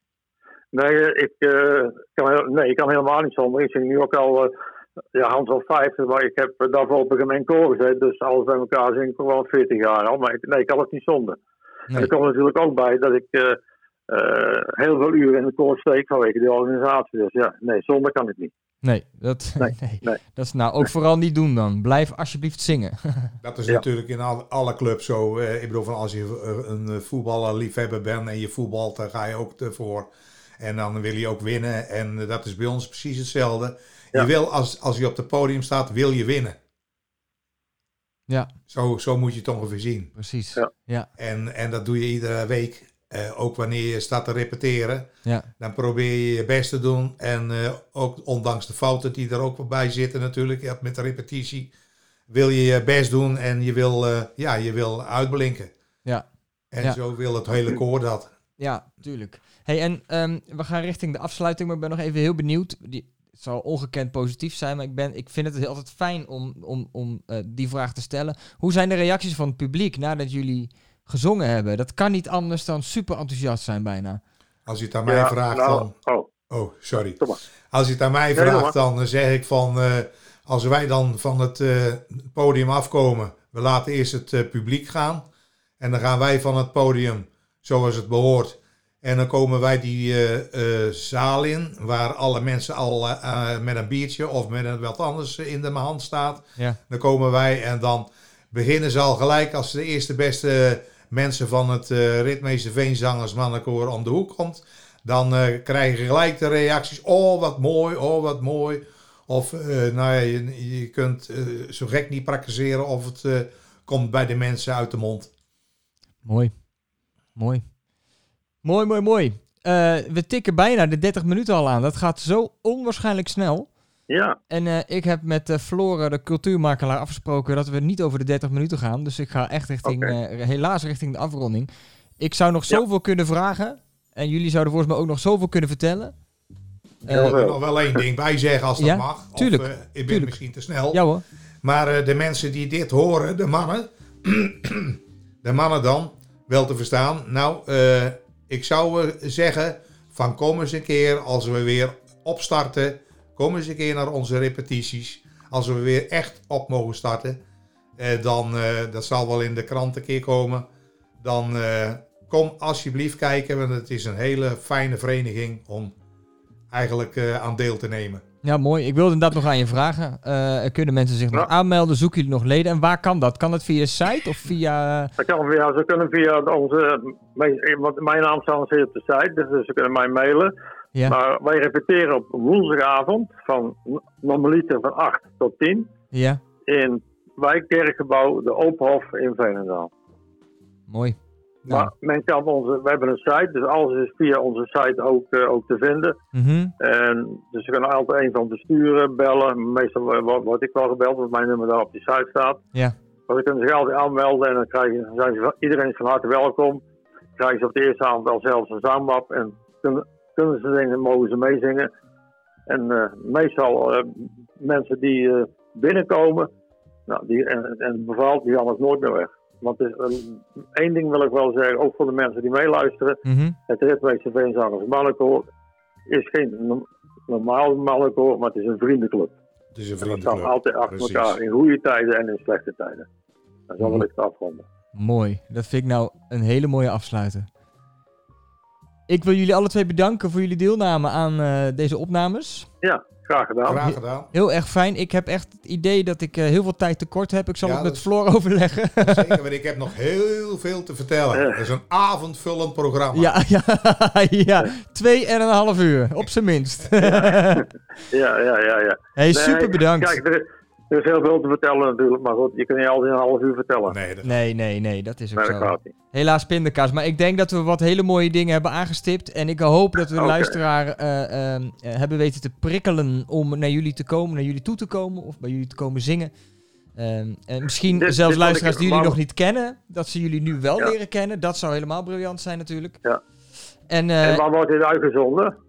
Nee, eh, ik, eh, kan, nee, ik kan helemaal niet zonder. Ik zing nu ook al eh, ja, Hans al 50, maar ik heb eh, daarvoor op een gemeen koor gezeten. Dus alles bij elkaar zing ik wel 40 jaar al. Maar ik, nee, ik kan het niet zonder. En er komt natuurlijk ook bij dat ik eh, heel veel uren in de koor steek vanwege de organisatie. Dus ja, nee, zonder kan ik niet. Nee, dat, nee, Nee, nee. dat is nou ook vooral niet doen dan. Blijf alsjeblieft zingen. Dat is Ja. natuurlijk in al, alle clubs zo. eh, ik bedoel, van als je eh, een eh, voetballerliefhebber bent en je voetbalt, dan ga je ook ervoor. En dan wil je ook winnen. En dat is bij ons precies hetzelfde. Ja. Je wil, als, als je op het podium staat, wil je winnen. Ja. Zo, zo moet je het ongeveer zien. Precies. Ja. Ja. En, en dat doe je iedere week. Eh, ook wanneer je staat te repeteren. Ja. Dan probeer je je best te doen. En eh, ook ondanks de fouten die er ook wel bij zitten natuurlijk. Ja, met de repetitie. Wil je je best doen en je wil, eh, ja, je wil uitblinken. Ja. En Ja. zo wil het hele koor dat. Ja, tuurlijk. Hey, en ehm, we gaan richting de afsluiting, maar ik ben nog even heel benieuwd. Die, het zal ongekend positief zijn, maar ik, ben, ik vind het altijd fijn om, om, om die vraag te stellen. Hoe zijn de reacties van het publiek nadat jullie gezongen hebben? Dat kan niet anders dan super enthousiast zijn bijna. Als je het aan mij Ja, vraagt nou, dan... Oh, Oh, sorry. Als je het aan mij Nee, vraagt, dan eh, zeg ik van... eh, als wij dan van het eh, podium afkomen... We laten eerst het eh, publiek gaan. En dan gaan wij van het podium zoals het behoort. En dan komen wij die eh, eh, zaal in... waar alle mensen al met een biertje of met een, wat anders in de hand staat. Ja. Dan komen wij en dan beginnen ze al gelijk... als de eerste beste mensen van het eh Ritmeester Veenzangers mannenkoor om de hoek komt... Dan eh, krijg je gelijk de reacties. Oh, wat mooi. Oh, wat mooi. Of, eh, nou ja, je, kunt zo gek niet praktiseren of het komt bij de mensen uit de mond. Mooi. Mooi. Mooi, mooi, mooi. We tikken bijna de 30 minuten al aan. Dat gaat zo onwaarschijnlijk snel. Ja. En eh, ik heb met eh Flore, de cultuurmakelaar, afgesproken dat we niet over de 30 minuten gaan. Dus ik ga echt richting, eh, helaas richting de afronding. Ik zou nog Ja. zoveel kunnen vragen. En jullie zouden volgens mij ook nog zoveel kunnen vertellen. Ik wil er nog wel één ding bij zeggen als dat Ja, mag. tuurlijk, Of, eh, ik ben tuurlijk. misschien te snel. ja hoor. Maar eh, de mensen die dit horen, de mannen, de mannen dan, wel te verstaan. Nou, eh, ik zou eh, zeggen, van kom eens een keer als we weer opstarten. Kom eens een keer naar onze repetities. Als we weer echt op mogen starten. eh, dan, eh, dat zal wel in de krant een keer komen. Dan eh, kom alsjeblieft kijken, want het is een hele fijne vereniging om eigenlijk eh, aan deel te nemen. Ja, mooi. Ik wilde inderdaad nog aan je vragen. Eh, kunnen mensen zich nog aanmelden? Zoeken jullie nog leden? En waar kan dat? Kan dat via de site of via... Dat kan via, ze kunnen via onze, mijn, want mijn naam staat op de site, dus ze kunnen mij mailen. Ja. Maar wij repeteren op woensdagavond van normaliter van 8 tot 10 Ja, in wijkkerkgebouw De Openhof in Veenendaal. mooi. Nou, Maar men kan onze, we hebben een site, dus alles is via onze site ook, eh, ook te vinden. mhm. En dus ze kunnen altijd een van de sturen bellen. Meestal word, ik wel gebeld, want mijn nummer daar op die site staat. Ja. Maar ze kunnen zich altijd aanmelden en dan krijgen, zijn ze, iedereen is van harte welkom. Krijgen ze op de eerste avond wel zelfs een zangmap en kunnen, kunnen ze zingen, mogen ze meezingen. En eh, meestal eh, mensen die eh, binnenkomen, Nou, die, en, en bevalt die anders nooit meer weg. Want het is, een- één ding wil ik wel zeggen, ook voor de mensen die meeluisteren. Mhm. Het Ritmeester Veenzangers Mannenkoor is geen no- normaal mannenkoor, maar het is een vriendenclub. Het is een En we staan vriendenclub. altijd achter Precies. elkaar in goede tijden en in slechte tijden. En zo wil ik het afronden. Mooi. Dat vind ik nou een hele mooie afsluiter. Ik wil jullie alle twee bedanken voor jullie deelname aan eh, deze opnames. Ja, graag gedaan. Graag gedaan. Heel erg fijn. Ik heb echt het idee dat ik eh, heel veel tijd tekort heb. Ik zal Ja, het met is- Floor overleggen. Zeker, want ik heb nog heel veel te vertellen. Het is een avondvullend programma. ja, ja, ja. Twee en een half uur, op zijn minst. Ja, ja, ja, ja. hey, super Nee, bedankt. Kijk, er er is heel veel te vertellen natuurlijk, maar goed, je kan niet alles in een half uur vertellen. Nee, dat Nee, nee, nee, dat is ook Nee, dat zo. gaat niet. Helaas pindakaas. Maar ik denk dat we wat hele mooie dingen hebben aangestipt. En ik hoop dat we de luisteraar eh, eh, hebben weten te prikkelen om naar jullie te komen, naar jullie toe te komen. Of bij jullie te komen zingen. Ehm, en misschien Dit- zelfs dit luisteraars ik- die jullie nog niet kennen. Dat ze jullie nu wel Ja. leren kennen. Dat zou helemaal briljant zijn natuurlijk. Ja. En, eh, En waar wordt dit uitgezonden?